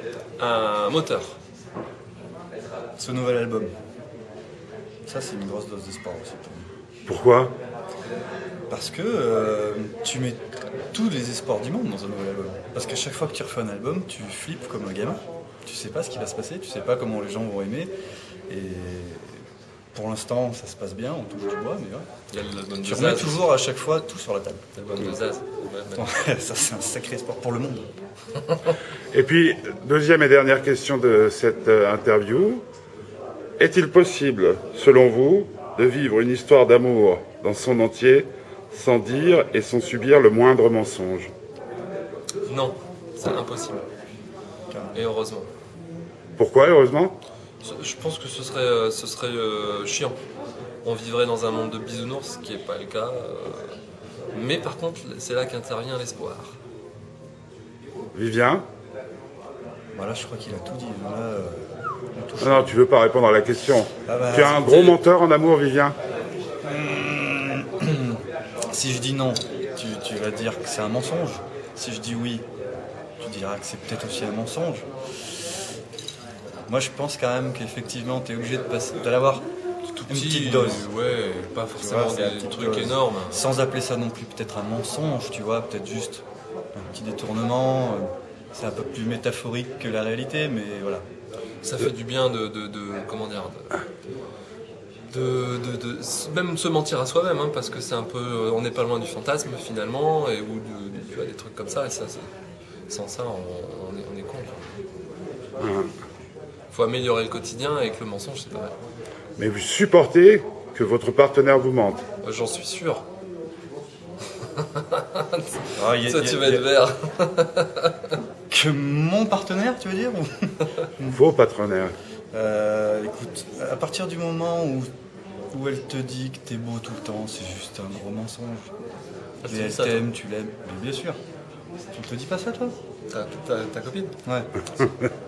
Un moteur. Ce nouvel album. Ça, c'est une grosse dose d'espoir aussi pour nous. Pourquoi Parce que euh, tu mets tous les espoirs du monde dans un nouvel album. Parce qu'à chaque fois que tu refais un album, tu flippes comme un gamin. Tu sais pas ce qui va se passer, tu sais pas comment les gens vont aimer. Et pour l'instant, ça se passe bien, on touche du bois, mais ouais. Il y a l'album de Tu remets Zaz. toujours à chaque fois tout sur la table. L'album de Zaz. Ouais, ouais. Ça, c'est un sacré espoir pour le monde. Et puis, deuxième et dernière question de cette euh, interview. Est-il possible, selon vous, de vivre une histoire d'amour dans son entier sans dire et sans subir le moindre mensonge Non, c'est impossible. Et heureusement. Pourquoi, heureusement Ce- Je pense que ce serait, euh, ce serait euh, chiant. On vivrait dans un monde de bisounours, ce qui n'est pas le cas. euh. Mais par contre, c'est là qu'intervient l'espoir. Vivien Voilà, je crois qu'il a tout dit. Voilà, euh, on touche. Ah Non, tu veux pas répondre à la question. Ah bah, tu es un c'est- gros menteur en amour, Vivien Si je dis non, tu, tu vas dire que c'est un mensonge. Si je dis oui, tu diras que c'est peut-être aussi un mensonge. Moi, je pense quand même qu'effectivement, tu es obligé de passer, de l'avoir Tout Une petite dose. Ouais, pas tu vois, forcément c'est la des petite trucs dose. énormes. Sans appeler ça non plus peut-être un mensonge, tu vois, peut-être juste un petit détournement. euh, C'est un peu plus métaphorique que la réalité, mais voilà. Ça fait du bien de. de, de- comment dire de, de, de- de- s- Même se mentir à soi-même, hein, parce que c'est un peu. euh, On n'est pas loin du fantasme finalement, et, ou de- de- tu vois, des trucs comme ça. Et ça c'est- sans ça, on, on est, on est con. Il Hein. faut améliorer le quotidien, et que le mensonge, c'est pas mal. Mais vous supportez que votre partenaire vous mente. Euh, J'en suis sûr. Ah, il y a- Ça, il y a- tu vas il y être a- vert. Que mon partenaire, tu veux dire ou- Mm. Vos partenaires. Euh, écoute, à partir du moment où, où elle te dit que t'es beau tout le temps, c'est juste un gros mensonge. Ah, Et c'est elle ça, toi. t'aime, tu l'aimes. Mais bien sûr. On te dit pas ça, toi Ta, ta- ta copine Ouais.